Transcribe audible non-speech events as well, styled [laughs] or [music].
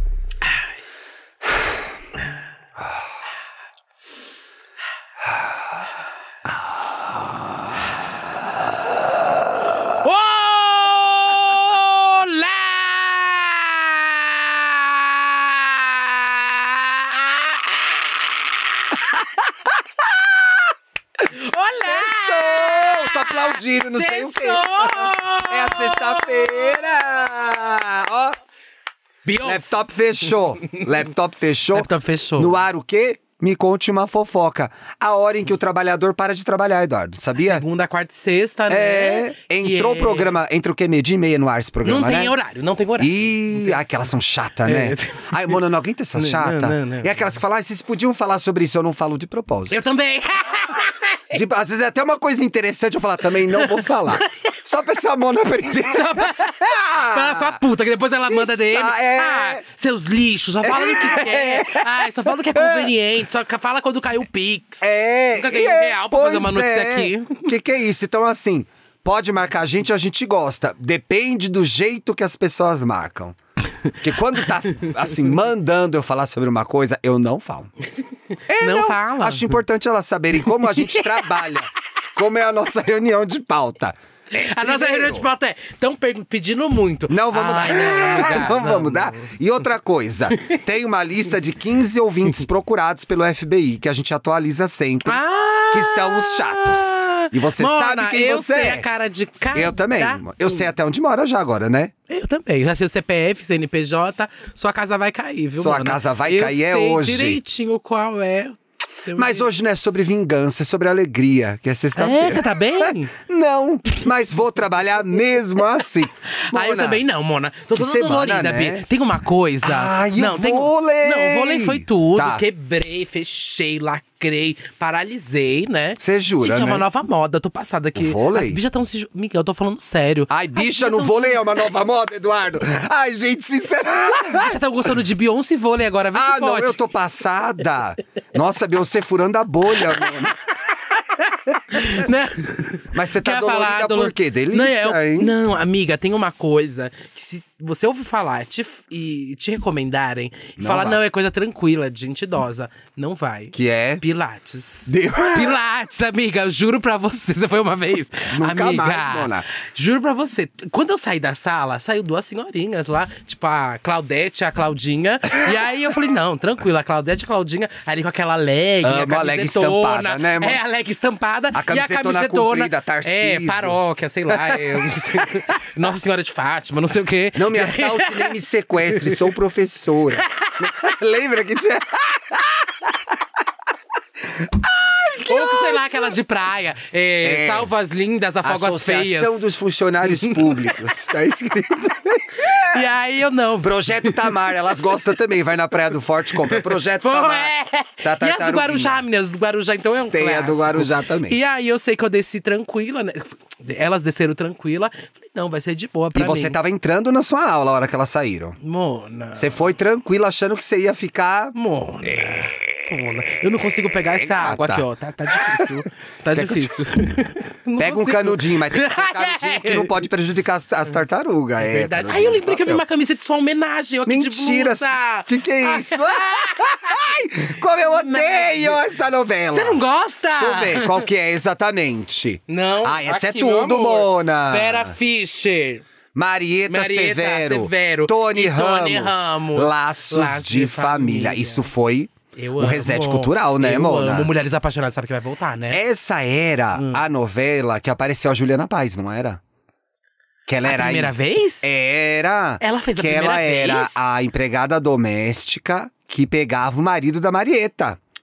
Olá! Sextou! Tô aplaudindo, não sei o quê. É a sexta-feira! Ó, Beyoncé. laptop [laughs] fechou. Laptop fechou. Laptop fechou. No ar o quê? Me conte uma fofoca. A hora em que o trabalhador para de trabalhar, Eduardo, sabia? Segunda, quarta e sexta, né? É. Entrou o E é- programa. Entra o quê? Meia e meia no ar esse programa, Não né? tem horário, não tem horário. Ih, ah, aquelas são chatas, né? É. Ai, mano, não aguenta essas Não, chatas. não, não, não. E aquelas que falam, ah, vocês podiam falar sobre isso, eu não falo de propósito. Eu [laughs] também! De- às vezes é até uma coisa interessante eu falar, também não [laughs] vou falar. Só pra essa mona aprender. [laughs] Fala pra puta, que depois ela manda dele. Ah. é. Ah, seus lixos, só fala do [laughs] que quer. Ai, só fala do que é conveniente, só ca- fala quando caiu o Pix. É, Nunca e ganhei um é, real pra fazer pois uma notícia é. aqui. [laughs] Que que é isso? Então, assim, pode marcar a gente, a gente gosta. Depende do jeito que as pessoas marcam. Porque quando tá, assim, mandando eu falar sobre uma coisa, eu não falo. É, Não fala. Acho importante elas saberem como [laughs] a gente trabalha. Como é a nossa reunião de pauta. A nossa reunião de pauta é. Estão pedindo muito. Não vamos Ai, dar. [laughs] não, Não, cara, não, vamos dar. E outra coisa, tem uma lista de [laughs] 15 ouvintes procurados pelo FBI, que a gente atualiza sempre. Ah! que são os chatos. E você Mona, sabe quem eu você sei é. a cara de cada Eu também. tá. Eu sei até onde mora já agora, né? Eu também. Já sei o CPF, CNPJ, sua casa vai cair, viu? Sua mana? casa vai Eu cair, é sei hoje. direitinho qual é. Seu Mas direito. hoje não é sobre vingança, é sobre alegria, que é sexta-feira. É, você tá bem? [laughs] Não, mas vou trabalhar mesmo assim. [laughs] ah, eu Mona, também não, Mona. Tô que toda semana, dolorida, né? Bi. Tem uma coisa. Ah, e o não, tem um- vôlei? Não, o vôlei foi tudo. Tá. Quebrei, fechei, lacrei, paralisei, né? Você jura, Gente, é uma né? nova moda. Tô passada aqui. O vôlei? As bichas tão se. ju- Miguel, eu tô falando sério. Ai, As bicha tão no se vôlei é uma nova moda, Eduardo. Ai, [laughs] gente, sinceramente. Vocês estão gostando de Beyoncé e vôlei agora, vê Ah, se não, pode. eu tô passada. Nossa, Beyoncé furando [laughs] a bolha, mano. [laughs] Né? Mas você tá Quer dolorida falar, por dolo- quê? Delícia, não, é, eu- hein? não, amiga, tem uma coisa que se você ouvir falar te f- e te recomendarem, e Não falar, vai. não, é coisa tranquila, de gente idosa, não vai. Que é? Pilates. Deu- [laughs] Pilates, amiga, eu juro pra você. [laughs] Você foi uma vez? Nunca amiga, mais, Mona. Juro pra você. Quando eu saí da sala, saiu duas senhorinhas lá, tipo a Claudete e a [laughs] Claudinha. e aí eu falei, não, tranquilo, a Claudete e a Claudinha, ali com aquela leg, Amo a a leg camisetona. estampada, né, Mona? É, a leg estampada A e a camisetona camisetona. comprida, Tarcísio. É, paróquia, sei lá. é, não [laughs] sei- Nossa Senhora de Fátima, não sei o quê. [laughs] Não me assalte [laughs] nem me sequestre, sou [laughs] professora. Lembra que tinha. Ou que, sei lá, aquelas de praia. É, É. Salva as lindas, afoga as feias. Associação dos [laughs] Funcionários Públicos. Tá escrito. E aí eu não. Projeto Tamar, elas gostam também. Vai na Praia do Forte e compra. Projeto Pô, Tamar. é. e Tá as do tartaruguinha. Guarujá, meninas, do Guarujá, então é um Tem a clássico. do Guarujá também. E aí eu sei que eu desci tranquila, né? Elas desceram tranquila. Falei, não, vai ser de boa E pra você tá- mim. tava entrando na sua aula a hora que elas saíram. Mona. Você foi tranquilo, achando que você ia ficar. Mona. É. Mona. Eu não consigo pegar essa gata. água aqui, ó. Tá, tá difícil. Tá Ah, Quer que eu te- [laughs] difícil. Não Pega um consigo. canudinho, [laughs] mas tem que ser [laughs] um canudinho que não pode prejudicar as, as tartarugas. É Verdade. Aí canudinho eu lembrei de que eu vi papel. uma camiseta de sua homenagem, ó, que de Mentira! blusa. Ah, Que que [laughs] é isso? Ai, como eu odeio essa novela! Você não gosta? Deixa eu ver qual que é exatamente. Não. Ah, essa Então, aqui, é meu tudo, amor. Mona. Vera Fischer. Marieta, Marieta Severo. Severo Tony, e Ramos, Tony Ramos. Laços Laços de, de família. Família. Isso foi Eu um amo. reset cultural, né, eu Mona? É, Amo. Mulheres apaixonadas sabe que vai voltar, né? Essa era Hum. a novela que apareceu a Juliana Paz, não era? Que ela É a era primeira vez? É, Era. Ela fez a que ela primeira era vez? a empregada doméstica que pegava o marido da Marieta.